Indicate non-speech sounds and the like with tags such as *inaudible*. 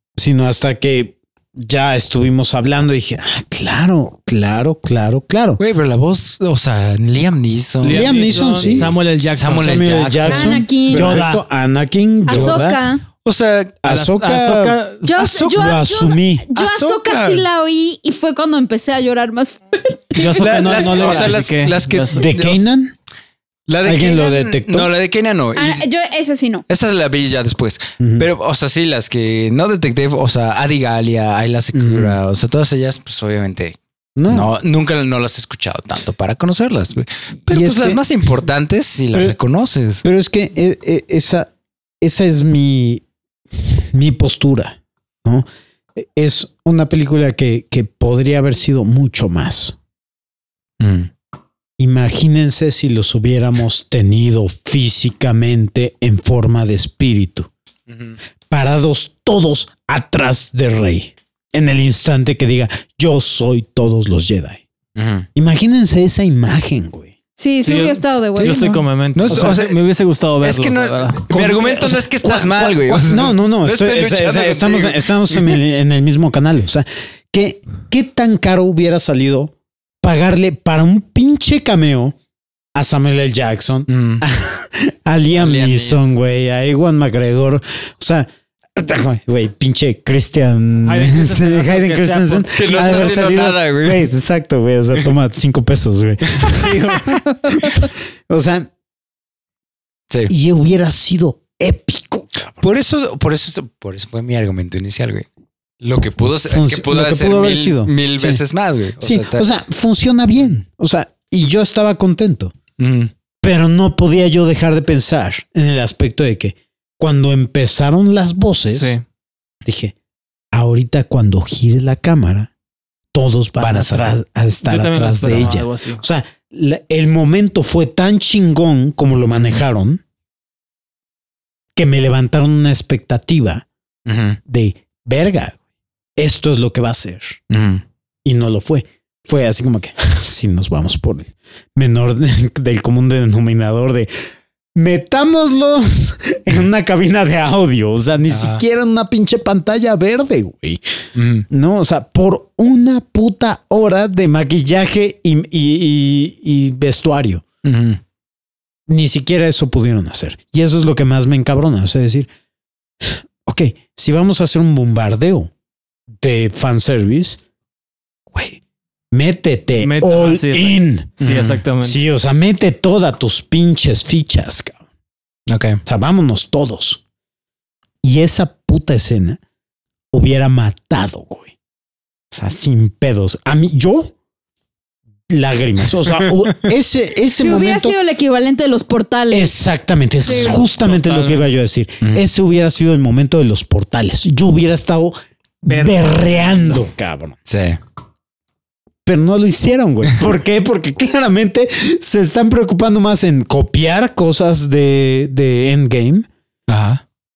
Sino hasta que ya estuvimos hablando y dije, ah, claro, claro, claro, claro. Güey, pero la voz, o sea, Liam Neeson. Liam Neeson, sí. Samuel L. Jackson. Samuel L. Samuel Jackson. Anakin. perfecto, Anakin, Yoda, Azoka. O sea, Ahsoka. Ahsoka- Yo, Ahsoka yo, Lo yo, asumí. Yo a Soca Ahsoka. sí la oí y fue cuando empecé a llorar más. Yo a Ahsoka La- no, las- no le o sea, las- platiqué. las que- Las- ¿De Dios. Kanan? la de ¿Alguien lo Kenan- detectó? No, la de Kenan no. Y Ah, yo ese sí no. esa la vi ya después. Ujú. Pero, o sea, sí, las que no detecté, o sea, Adi Galia, Ayla Secura, o sea, todas ellas, pues obviamente no. No, nunca no las he escuchado tanto para conocerlas. güey. Pero Y pues es las que- más importantes si las Pero- reconoces. Pero es que eh, eh, esa, esa es mi, mi postura, ¿no? Es una película que, que podría haber sido mucho más. Mm. Imagínense si los hubiéramos tenido físicamente en forma de espíritu, parados todos atrás de Rey, en el instante que diga, yo soy todos los Jedi. Imagínense esa imagen, güey. Sí, sí, Sí, hubiera yo- estado de Yo huevo. estoy ¿no? con Memento. No, o sea, o sea, me hubiese gustado verlos. Es que no, la verdad. mi argumento o sea, no es que estás ¿cuál- mal, cuál- güey. cuál- No, no, no. estoy estoy- es- luchando es- estamos contigo. estamos en, el, en el mismo canal. O sea, ¿qué, ¿qué tan caro hubiera salido pagarle para un pinche cameo a Samuel L. Jackson, *laughs* Mm. a Liam Liam Neeson, güey, a Ewan McGregor. O sea, güey, pinche Christian *laughs* Hayden Christensen, este, Hayden que sea Christensen. porque no ha de está haber haciendo nada, güey. Exacto, güey. O sea, toma cinco pesos, *laughs* güey. *laughs* O sea, Sí. y hubiera sido épico. Por eso, por eso, por eso fue mi argumento inicial, güey. Lo que pudo ser, es Func- que pudo, lo que hacer pudo haber mil, sido. mil Sí. veces más, güey. Sí, está- o sea, funciona bien. O sea, y yo estaba contento. Mm. Pero no podía yo dejar de pensar en el aspecto de que cuando empezaron las voces, Sí. dije, ahorita cuando gire la cámara, todos van, Van a atrás, a estar Yo también atrás de esperaba ella. algo así. O sea, la- el momento fue tan chingón como lo manejaron que me levantaron una expectativa Ujú, de verga, esto es lo que va a ser. ujú. Y no lo fue. Fue así como que *laughs* si nos vamos por el menor de- *laughs* del común denominador de metámoslos *laughs* en una cabina de audio. O sea, ni Ah. siquiera en una pinche pantalla verde, güey. Ujú. No, o sea, por una puta hora de maquillaje y, y- y- y vestuario. Ujú. Ni siquiera eso pudieron hacer. Y eso es lo que más me encabrona. O sea, decir, ok, si vamos a hacer un bombardeo de fanservice, güey, métete Meta- all ah, sí, exacto. in. Sí, Mm. exactamente. Sí, o sea, mete todas tus pinches fichas, cabrón. Ok. O sea, vámonos todos. Y esa puta escena hubiera matado, güey. O sea, sin pedos. A mí, yo, lágrimas. O sea, hu- ese, ese Si hubiera momento. sido el equivalente de los portales. Exactamente, es Sí. justamente lo que iba yo a decir. Ujú. Ese hubiera sido el momento de los portales. Yo hubiera estado berreando, cabrón. Sí. Pero no lo hicieron, *laughs* güey. ¿Por qué? Porque claramente se están preocupando más en copiar cosas de, de Endgame Ajá.